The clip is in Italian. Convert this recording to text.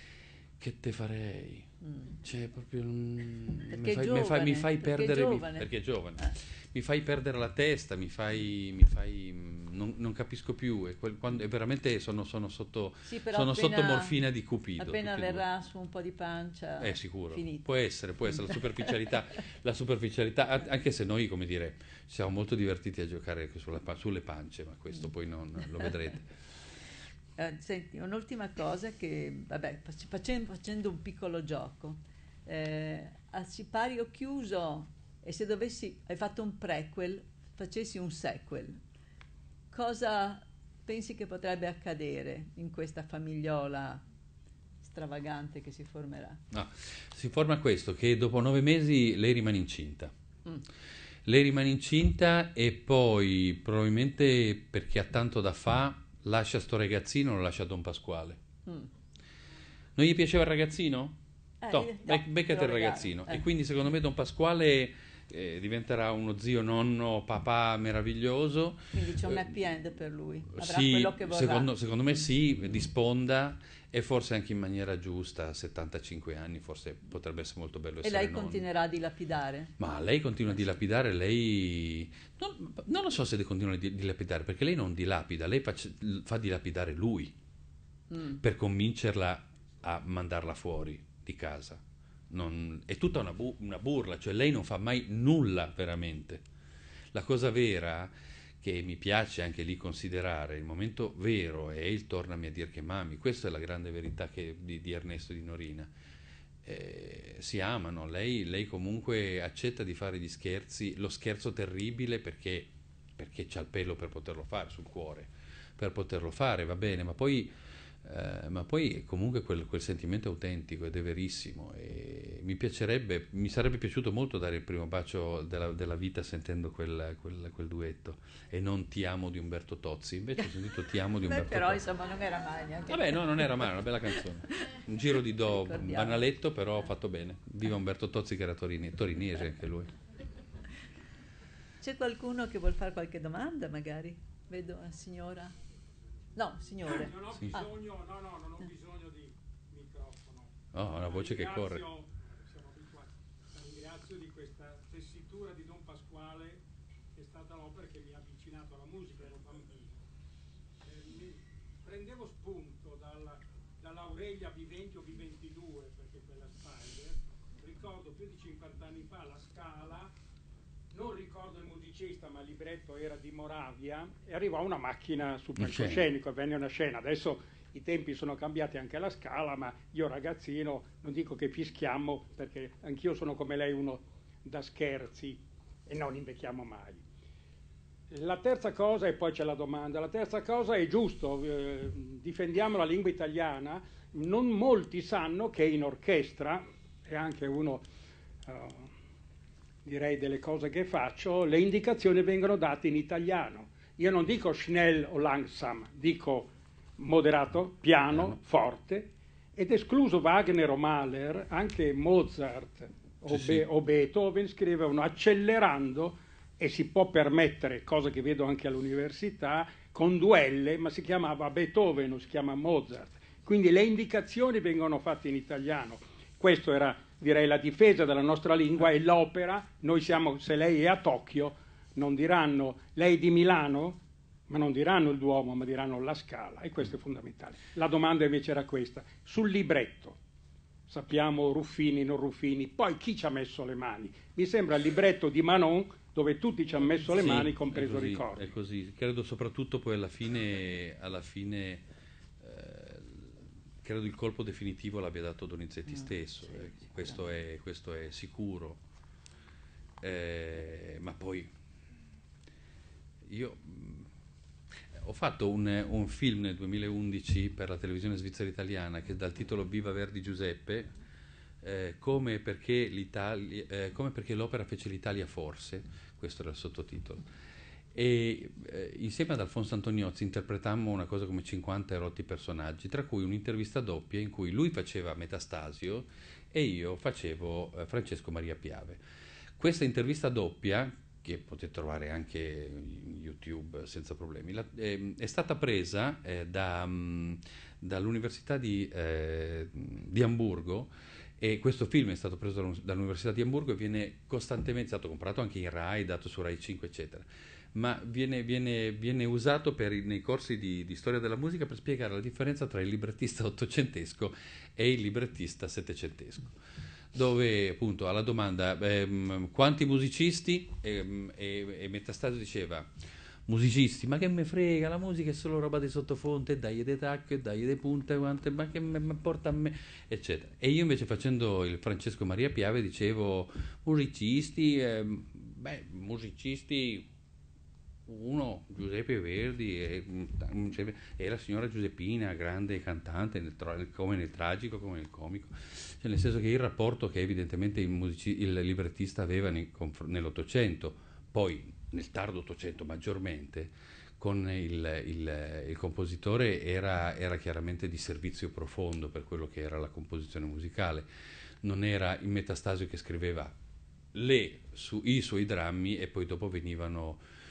che te farei? Mm. Cioè, proprio mi fai, giovane, mi, fai, mi fai perché perdere, giovane. Mi, perché è giovane. Eh. Mi fai perdere la testa, mi fai, mi fai non, non capisco più e, quel, quando, e veramente sono, sono, sotto, Sì, però sono appena- sotto morfina di Cupido. Appena verrà su un po' di pancia, È sicuro, finito. può essere, può essere la superficialità, la superficialità, anche se noi, come dire, siamo molto divertiti a giocare sulla pa- sulle pance, ma questo poi non lo vedrete. Eh, senti, un'ultima cosa che, vabbè, fac- facendo, facendo un piccolo gioco, eh, a sipario chiuso e se dovessi, hai fatto un prequel, facessi un sequel, cosa pensi che potrebbe accadere in questa famigliola stravagante che si formerà? No, si forma questo, che dopo nove mesi lei rimane incinta. Mm. Lei rimane incinta e poi, probabilmente perché ha tanto da fa, lascia sto ragazzino, lo lascia Don Pasquale. Mm. Non gli piaceva il ragazzino? Eh, No, no, bec- beccate te il ragazzino. eh. E quindi secondo me Don Pasquale eh, diventerà uno zio, nonno, papà meraviglioso. Quindi c'è un Eh, happy end per lui, avrà Sì, quello che vorrà. secondo, secondo me sì, di sponda e forse anche in maniera giusta, a 75 anni forse potrebbe essere molto bello e essere lei nonno. continuerà a dilapidare? Ma lei continua a dilapidare, lei... Non, non lo so se continua a di- dilapidare, perché lei non dilapida, lei face- fa dilapidare lui Mm. per convincerla a mandarla fuori di casa. Non- è tutta una, bu- una burla, cioè lei non fa mai nulla veramente. La cosa vera che mi piace anche lì considerare, il momento vero è il tornami a dire che mami, questa è la grande verità che- di, di Ernesto e di Norina. Eh, si amano, lei, lei comunque accetta di fare gli scherzi, lo scherzo terribile perché, perché c'ha il pelo per poterlo fare sul cuore, per poterlo fare, va bene, ma poi, eh, ma poi comunque quel, quel sentimento è autentico ed è verissimo e mi piacerebbe, mi sarebbe piaciuto molto dare il primo bacio della, della vita sentendo quel, quel- quel duetto e non Ti amo di Umberto Tozzi, invece ho sentito Ti amo di Beh, Umberto però Tozzi. insomma non era mai neanche... Vabbè, no, non era male, una bella canzone. Un giro di do banaletto, però fatto bene. Viva Umberto Tozzi che era torini- torinese anche lui. C'è qualcuno che vuol fare qualche domanda magari? Vedo una signora. No, signore. Non ho Sì. bisogno, no, no, non ho bisogno di microfono. Oh, una voce che Ringrazio- corre. Siamo abituati. Ringrazio di questa tessitura di Don Pasquale che è stata l'opera che mi ha avvicinato alla musica, ero bambino. Eh, prendevo spunto dalla, dall'Aurelia Viventi o Viventidue, perché quella Spider, ricordo più di 50 anni fa la Scala, non ricordo il musicista, ma il libretto era di Moravia, e arrivò una macchina sul palcoscenico, venne una scena. Adesso i tempi sono cambiati anche alla scala, ma io ragazzino non dico che fischiamo, perché anch'io sono come lei uno da scherzi e non invecchiamo mai. La terza cosa, e poi c'è la domanda, la terza cosa è giusto, eh, difendiamo la lingua italiana, non molti sanno che in orchestra, e anche uno eh, direi delle cose che faccio, le indicazioni vengono date in italiano. Io non dico schnell o langsam, dico moderato, piano, forte, ed escluso Wagner o Mahler, anche Mozart o, Sì, Be- o Beethoven scrivevano accelerando e si può permettere, cosa che vedo anche all'università, con duelle, ma si chiamava Beethoven, non si chiama Mozart. Quindi le indicazioni vengono fatte in italiano. Questo era, direi, la difesa della nostra lingua e l'opera. Noi siamo, se lei è a Tokyo, non diranno lei di Milano, ma non diranno il Duomo, ma diranno la Scala. E questo è fondamentale. La domanda invece era questa. Sul libretto, sappiamo Ruffini, non Ruffini, poi chi ci ha messo le mani? Mi sembra il libretto di Manon, dove tutti ci hanno messo le Sì, mani, compreso così, Ricordi. È così, credo soprattutto poi alla fine, alla fine credo il colpo definitivo l'abbia dato Donizetti Mm, stesso, sì, eh, questo, è, questo è sicuro. Eh, ma poi io mh, ho fatto un, un film nel 2011 per la televisione svizzera italiana che dal titolo Viva Verdi Giuseppe, eh, come, perché eh, come perché l'opera fece l'Italia forse, questo era il sottotitolo. E eh, insieme ad Alfonso Antoniozzi interpretammo una cosa come 50 erotti personaggi, tra cui un'intervista doppia in cui lui faceva Metastasio e io facevo eh, Francesco Maria Piave. Questa intervista doppia, che potete trovare anche in YouTube senza problemi, la- ehm, è stata presa eh, da, mm, dall'Università di, eh, di Amburgo e questo film è stato preso dall'Università di Amburgo e viene costantemente stato comprato anche in Rai, dato su Rai 5, eccetera. Ma viene, viene, viene usato per, nei corsi di, di, storia della musica per spiegare la differenza tra il librettista ottocentesco e il librettista settecentesco. Dove appunto alla domanda ehm, quanti musicisti ehm, e, e Metastasio diceva musicisti, ma che me frega, la musica è solo roba di sottofonte, dai dei tacche, dai dei punte, quante, ma che me porta a me, eccetera. E io invece facendo il Francesco Maria Piave dicevo musicisti, eh, beh, musicisti uno Giuseppe Verdi e, e, la signora Giuseppina, grande cantante, nel, come nel tragico come nel comico, cioè, nel senso che il rapporto che evidentemente il, musici, il librettista aveva nei, nell'Ottocento, poi nel tardo Ottocento maggiormente, con il, il, il compositore era, era, chiaramente di servizio profondo per quello che era la composizione musicale, non era il Metastasio che scriveva le, su, i suoi drammi e poi dopo venivano